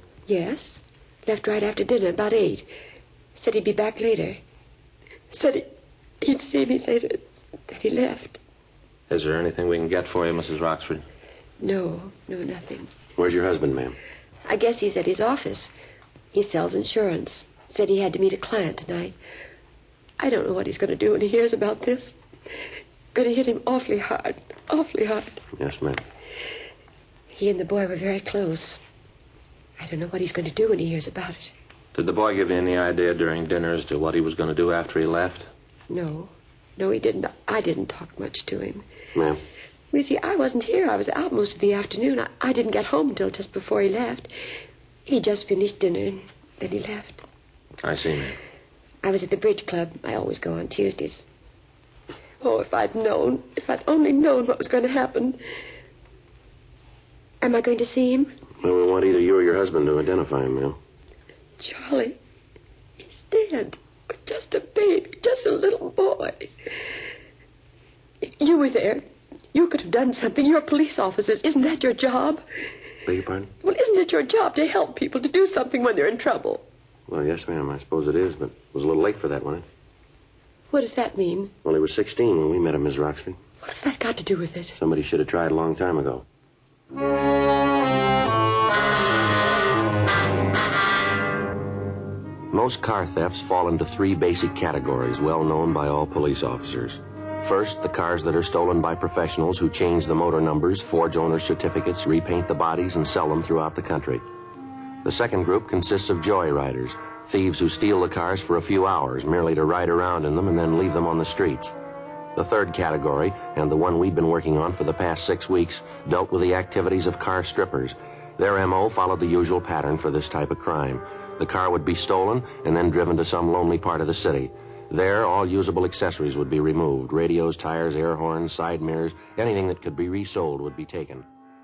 Yes. Left right after dinner, about eight. Said he'd be back later. Said he, he'd see me later. Then he left. Is there anything we can get for you, Mrs. Roxford? No, no, nothing. Where's your husband, ma'am? I guess he's at his office. He sells insurance. Said he had to meet a client tonight. I don't know what he's going to do when he hears about this. Going to hit him awfully hard, awfully hard. Yes, ma'am. He and the boy were very close. I don't know what he's going to do when he hears about it. Did the boy give you any idea during dinner as to what he was going to do after he left? No, no, he didn't. I didn't talk much to him. Ma'am. Well, You see, I wasn't here. I was out most of the afternoon. I, I didn't get home until just before he left. He just finished dinner and then he left. I see, ma'am. I was at the bridge club. I always go on Tuesdays. Oh, if I'd known, if I'd only known what was going to happen. Am I going to see him? Well, we want either you or your husband to identify him, ma'am. Charlie, he's dead. Just a baby, just a little boy. You were there. You could have done something. You're police officers. Isn't that your job? Beg your pardon? Well, isn't it your job to help people, to do something when they're in trouble? Well, yes, ma'am. I suppose it is, but it was a little late for that, wasn't it? What does that mean? Well, he was 16 when we met him, Miss Roxford. What's that got to do with it? Somebody should have tried a long time ago. Most car thefts fall into three basic categories well known by all police officers. First, the cars that are stolen by professionals who change the motor numbers, forge owner's certificates, repaint the bodies, and sell them throughout the country. The second group consists of joyriders, thieves who steal the cars for a few hours merely to ride around in them and then leave them on the streets. The third category, and the one we've been working on for the past six weeks, dealt with the activities of car strippers. Their MO followed the usual pattern for this type of crime. The car would be stolen and then driven to some lonely part of the city. There, all usable accessories would be removed radios, tires, air horns, side mirrors, anything that could be resold would be taken.